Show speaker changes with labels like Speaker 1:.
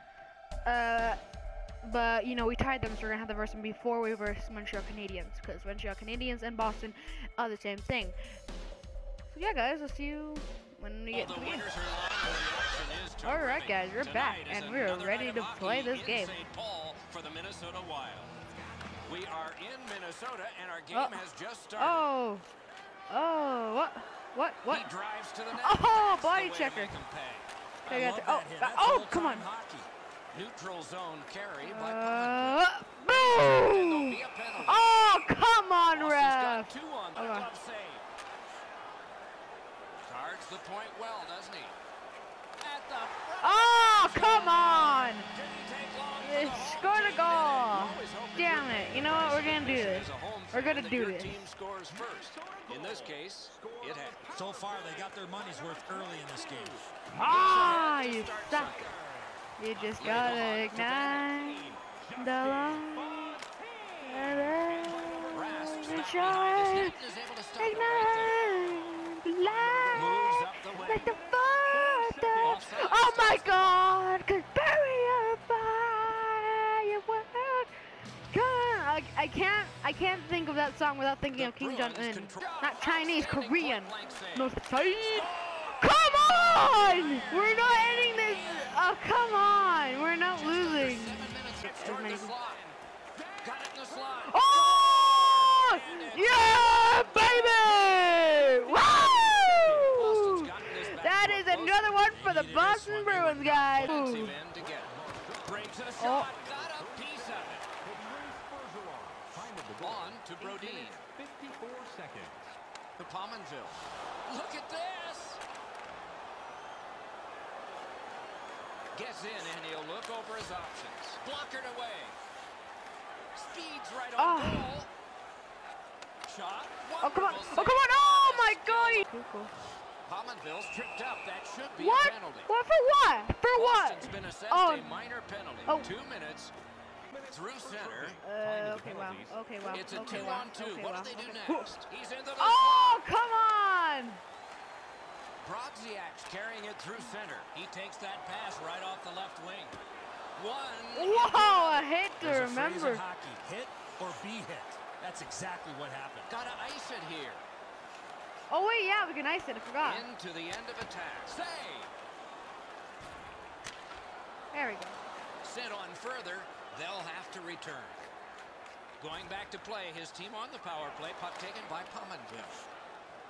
Speaker 1: Uh, but you know we tied them, so we're gonna have to verse them before we verse Montreal Canadiens, because Montreal Canadiens and Boston are the same thing. So yeah, guys, I'll see you when we get to the game. All right, guys, we're back, and we're ready to play this game.
Speaker 2: For the Minnesota Wild. We are in Minnesota, and our game
Speaker 1: Oh.
Speaker 2: has just started.
Speaker 1: Oh, oh, what, what,
Speaker 2: He
Speaker 1: what?
Speaker 2: drives to the net.
Speaker 1: Oh,
Speaker 2: That's
Speaker 1: body
Speaker 2: the way to
Speaker 1: checker.
Speaker 2: make 'em
Speaker 3: I
Speaker 1: gotcha.
Speaker 3: love
Speaker 1: Oh,
Speaker 3: that hit. That's
Speaker 1: oh, come on.
Speaker 3: Hockey.
Speaker 2: Neutral zone carry by
Speaker 1: Uh,
Speaker 2: There'll be
Speaker 1: boom!
Speaker 2: a penalty.
Speaker 1: Oh, come on,
Speaker 2: Boston's got
Speaker 1: ref.
Speaker 2: two on
Speaker 1: Hold
Speaker 2: that
Speaker 1: on.
Speaker 2: glove save. Guards the point well, doesn't he? At the front.
Speaker 1: Oh, come on!
Speaker 2: Didn't take long for
Speaker 1: They
Speaker 2: the home
Speaker 1: scored a
Speaker 2: team.
Speaker 1: goal.
Speaker 2: You always hope that
Speaker 1: Damn
Speaker 2: your
Speaker 1: it. You know what? We're gonna do
Speaker 2: position
Speaker 1: this.
Speaker 2: as a home
Speaker 1: We're gonna do this.
Speaker 2: team scores first. In this case, it has.
Speaker 3: So far, they got their money's worth early in this game.
Speaker 1: Ah,
Speaker 2: To
Speaker 1: you suck. You just gotta ignite the light. The
Speaker 2: back
Speaker 1: shine.
Speaker 2: behind his net and is able to stop it right there.
Speaker 1: Ignite the light.
Speaker 2: up the wing.
Speaker 1: Like the fire. Oh my god! I, can't I can't think of that song without thinking
Speaker 2: The
Speaker 1: of Kim Jong Un. Not Chinese, Korean. No side. Come on! We're not ending this. Oh come on! We're not losing.
Speaker 2: seven minutes
Speaker 1: As
Speaker 2: toward
Speaker 1: many-
Speaker 2: the slot. Got it in the slot.
Speaker 1: Oh! Yeah, baby! Woo!
Speaker 2: gotten this back
Speaker 1: That is another one for the Boston. Bruins, guys. Ooh.
Speaker 2: end to get. Breaks a
Speaker 1: Oh.
Speaker 2: shot. Got a piece of it. On to Brodin.
Speaker 4: 54 seconds.
Speaker 2: To Pominville. Look at this. Gets in and he'll look over his options. Blockered away. Speeds right on
Speaker 1: Oh.
Speaker 2: goal. Shot.
Speaker 1: Oh come on!
Speaker 2: Wonderful
Speaker 1: Oh come on! Oh my god! Cool, cool.
Speaker 2: Pominville's tripped up. That should be
Speaker 1: What?
Speaker 2: a penalty.
Speaker 1: What for what? For
Speaker 2: Boston's
Speaker 1: what?
Speaker 2: been assessed
Speaker 1: Oh.
Speaker 2: a minor penalty.
Speaker 1: Oh.
Speaker 2: Two minutes through center.
Speaker 1: Uh, okay, wow. Okay, wow.
Speaker 2: It's a
Speaker 1: okay,
Speaker 2: two
Speaker 1: wow.
Speaker 2: on two.
Speaker 1: Okay,
Speaker 2: what
Speaker 1: wow.
Speaker 2: do they do
Speaker 1: okay.
Speaker 2: next? He's into the
Speaker 1: Oh, come on!
Speaker 2: Brodziak's carrying it through center. He takes that pass right off the left wing. One.
Speaker 1: Whoa, a hit to
Speaker 3: There's a phrase
Speaker 1: remember.
Speaker 3: hockey, hit or be hit. That's exactly what happened.
Speaker 2: Gotta ice it here.
Speaker 1: Oh wait, yeah, we can ice it. I forgot.
Speaker 2: Into the end of attack. Save.
Speaker 1: There we go.
Speaker 2: Sent on further. They'll have to return. Going back to play, his team on the power play. Puck taken by Pominville.